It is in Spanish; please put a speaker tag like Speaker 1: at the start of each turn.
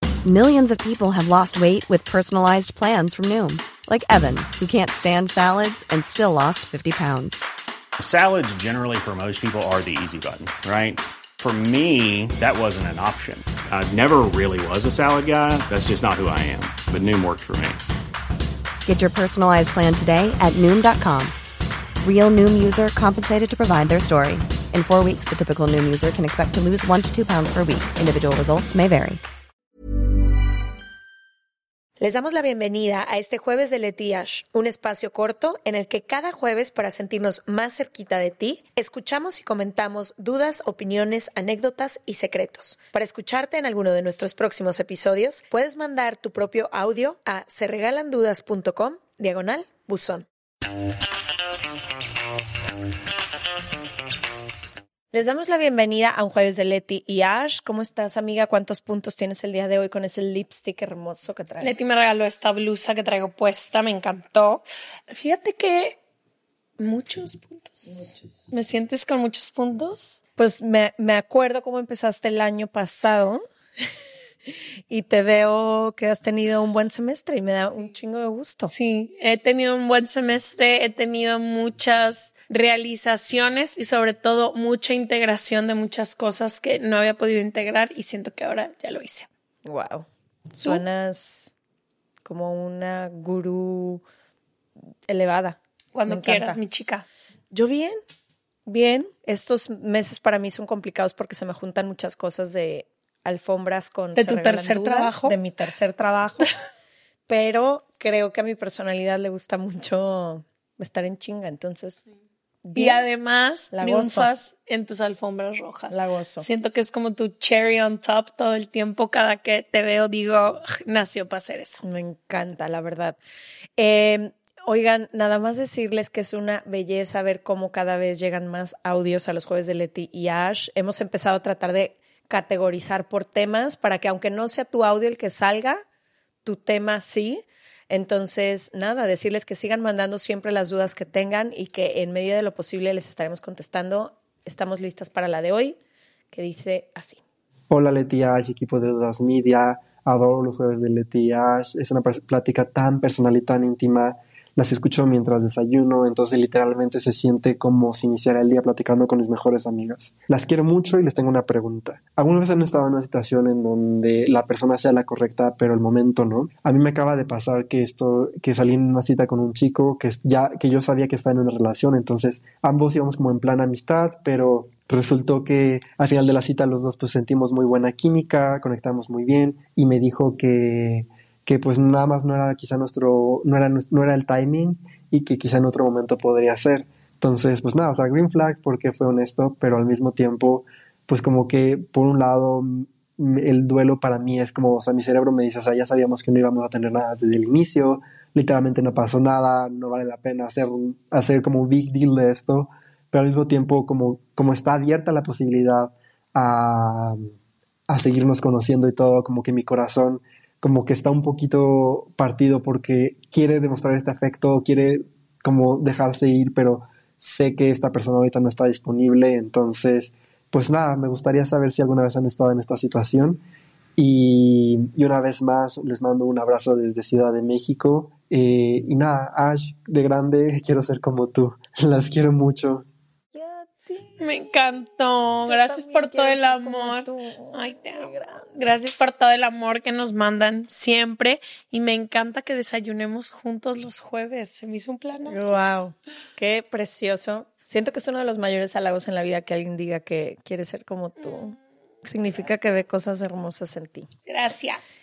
Speaker 1: Millions of people have lost weight with personalized plans from Noom, like Evan, who can't stand salads and still lost 50 pounds.
Speaker 2: Salads generally for most people are the easy button, right? For me, that wasn't an option. I never really was a salad guy. That's just not who I am. But Noom worked for me.
Speaker 1: Get your personalized plan today at Noom.com. Real Noom user compensated to provide their story. In four weeks, the typical Noom user can expect to lose one to two pounds per week. Individual results may vary.
Speaker 3: Les damos la bienvenida a este jueves de Letiash, un espacio corto en el que cada jueves, para sentirnos más cerquita de ti, escuchamos y comentamos dudas, opiniones, anécdotas y secretos. Para escucharte en alguno de nuestros próximos episodios, puedes mandar tu propio audio a serregalandudas.com diagonal buzón. Les damos la bienvenida a un jueves de Leti y Ash. ¿Cómo estás, amiga? ¿Cuántos puntos tienes el día de hoy con ese lipstick hermoso que traes?
Speaker 4: Leti me regaló esta blusa que traigo puesta, me encantó. Fíjate que muchos puntos. ¿Me sientes con muchos puntos?
Speaker 3: Pues me, me acuerdo cómo empezaste el año pasado y te veo que has tenido un buen semestre y me da un chingo de gusto.
Speaker 4: Sí, he tenido un buen semestre, he tenido muchas realizaciones y sobre todo mucha integración de muchas cosas que no había podido integrar y siento que ahora ya lo hice.
Speaker 3: Wow. Suenas como una gurú elevada.
Speaker 4: Cuando
Speaker 3: Me
Speaker 4: quieras,
Speaker 3: encanta.
Speaker 4: mi chica.
Speaker 3: Yo bien, bien. Estos meses para mí son complicados porque se me juntan muchas cosas de alfombras con...
Speaker 4: ¿De tu tercer
Speaker 3: dudas,
Speaker 4: trabajo?
Speaker 3: De mi tercer trabajo. Pero creo que a mi personalidad le gusta mucho estar en chinga, entonces...
Speaker 4: Y
Speaker 3: bien,
Speaker 4: además
Speaker 3: La
Speaker 4: triunfas en tus alfombras rojas.
Speaker 3: La gozo.
Speaker 4: Siento que es como tu cherry on top todo el tiempo. Cada que te veo digo, nació para hacer eso.
Speaker 3: Me encanta, la verdad. Eh, oigan, nada más decirles que es una belleza ver cómo cada vez llegan más audios a los jueves de Leti y Ash. Hemos empezado a tratar de categorizar por temas para que aunque no sea tu audio el que salga, tu tema sí. Entonces, nada, decirles que sigan mandando siempre las dudas que tengan y que en medida de lo posible les estaremos contestando. Estamos listas para la de hoy, que dice así.
Speaker 5: Hola Leti Ash, equipo de Dudas Media. Adoro los jueves de Leti Ash. Es una plática tan personal y tan íntima. Las escucho mientras desayuno, entonces literalmente se siente como si iniciara el día platicando con mis mejores amigas. Las quiero mucho y les tengo una pregunta. ¿Alguna vez han estado en una situación en donde la persona sea la correcta, pero el momento no? A mí me acaba de pasar que esto, que salí en una cita con un chico que ya, que yo sabía que estaba en una relación, entonces ambos íbamos como en plan amistad, pero Resultó que al final de la cita los dos pues sentimos muy buena química, conectamos muy bien y me dijo que, que pues nada más no era quizá nuestro, no era, no era el timing y que quizá en otro momento podría ser. Entonces pues nada, o sea, green flag porque fue honesto, pero al mismo tiempo pues como que por un lado el duelo para mí es como, o sea, mi cerebro me dice, o sea, ya sabíamos que no íbamos a tener nada desde el inicio, literalmente no pasó nada, no vale la pena hacer, hacer como un big deal de esto, pero al mismo tiempo como, como está abierta la posibilidad a, a seguirnos conociendo y todo, como que mi corazón como que está un poquito partido porque quiere demostrar este afecto, quiere como dejarse ir, pero sé que esta persona ahorita no está disponible, entonces, pues nada, me gustaría saber si alguna vez han estado en esta situación. Y, y una vez más les mando un abrazo desde Ciudad de México. Eh, y nada, Ash, de grande, quiero ser como tú. Las quiero mucho.
Speaker 4: Me encantó.
Speaker 3: Yo
Speaker 4: Gracias por todo el amor. Ay, te amo. Gracias por todo el amor que nos mandan siempre. Y me encanta que desayunemos juntos los jueves. Se me hizo un plan
Speaker 3: Wow, qué precioso. Siento que es uno de los mayores halagos en la vida que alguien diga que quiere ser como tú. Significa que ve cosas hermosas en ti.
Speaker 4: Gracias.